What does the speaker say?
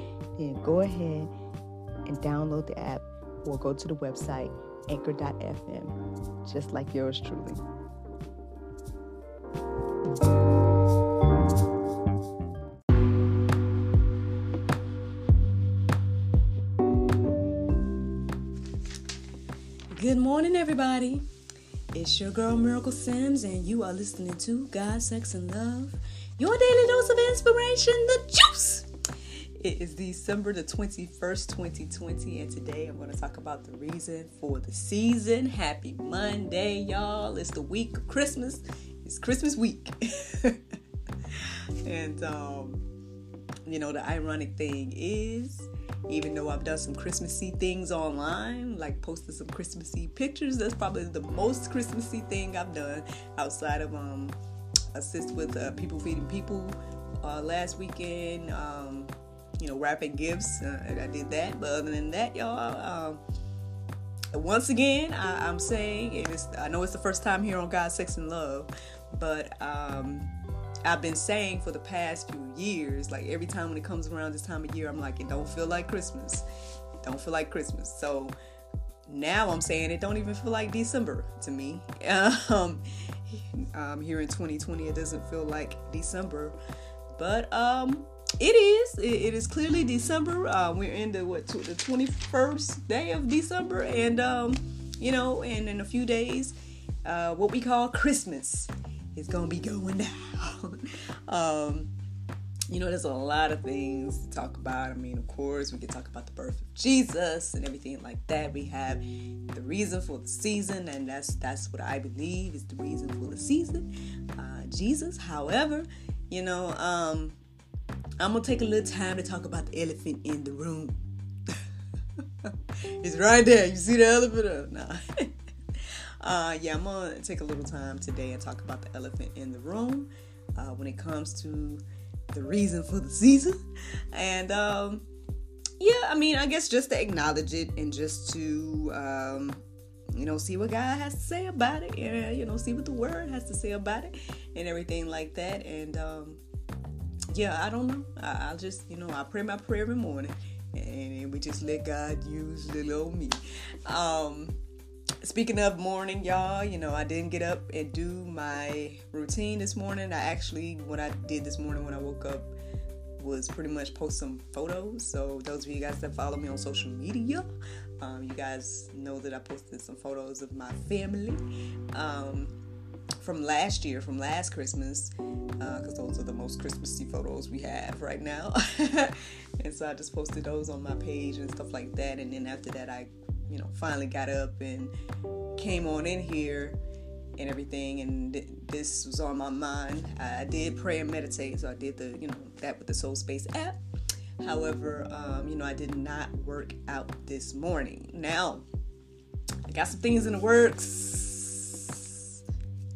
then go ahead and download the app or go to the website anchor.fm, just like yours truly. Good morning, everybody. It's your girl Miracle Sims, and you are listening to God, Sex, and Love, your daily dose of inspiration, the juice. It is December the 21st, 2020, and today I'm going to talk about the reason for the season. Happy Monday, y'all. It's the week of Christmas. It's Christmas week. and, um, you know, the ironic thing is, even though I've done some Christmassy things online, like posted some Christmassy pictures, that's probably the most Christmassy thing I've done outside of um, assist with uh, people feeding people uh, last weekend. Um, you know, wrapping gifts. Uh, I did that. But other than that, y'all, um, once again, I, am saying, and it's, I know it's the first time here on God, Sex, and Love, but um, I've been saying for the past few years, like every time when it comes around this time of year, I'm like, it don't feel like Christmas. It don't feel like Christmas. So now I'm saying it don't even feel like December to me. Um, um, here in 2020, it doesn't feel like December. But um, it is. It, it is clearly December. Uh, we're in the what the twenty first day of December, and um, you know, and in a few days, uh, what we call Christmas is gonna be going down. um, you know, there's a lot of things to talk about. I mean, of course, we can talk about the birth of Jesus and everything like that. We have the reason for the season, and that's that's what I believe is the reason for the season. Uh, Jesus, however, you know, um, I'm gonna take a little time to talk about the elephant in the room. it's right there. You see the elephant? Nah. uh, yeah, I'm gonna take a little time today and talk about the elephant in the room uh, when it comes to the reason for the season. And um, yeah, I mean, I guess just to acknowledge it and just to um, you know, see what God has to say about it, and you know, see what the Word has to say about it, and everything like that. And um, yeah, I don't know. I, will just, you know, I pray my prayer every morning, and, we just let God use little old me. Um, speaking of morning, y'all, you know, I didn't get up and do my routine this morning. I actually, what I did this morning when I woke up was pretty much post some photos. So those of you guys that follow me on social media, um, you guys know that I posted some photos of my family. Um, from last year, from last Christmas, because uh, those are the most Christmassy photos we have right now. and so I just posted those on my page and stuff like that. And then after that, I, you know, finally got up and came on in here and everything. And th- this was on my mind. I did pray and meditate, so I did the, you know, that with the Soul Space app. However, um, you know, I did not work out this morning. Now, I got some things in the works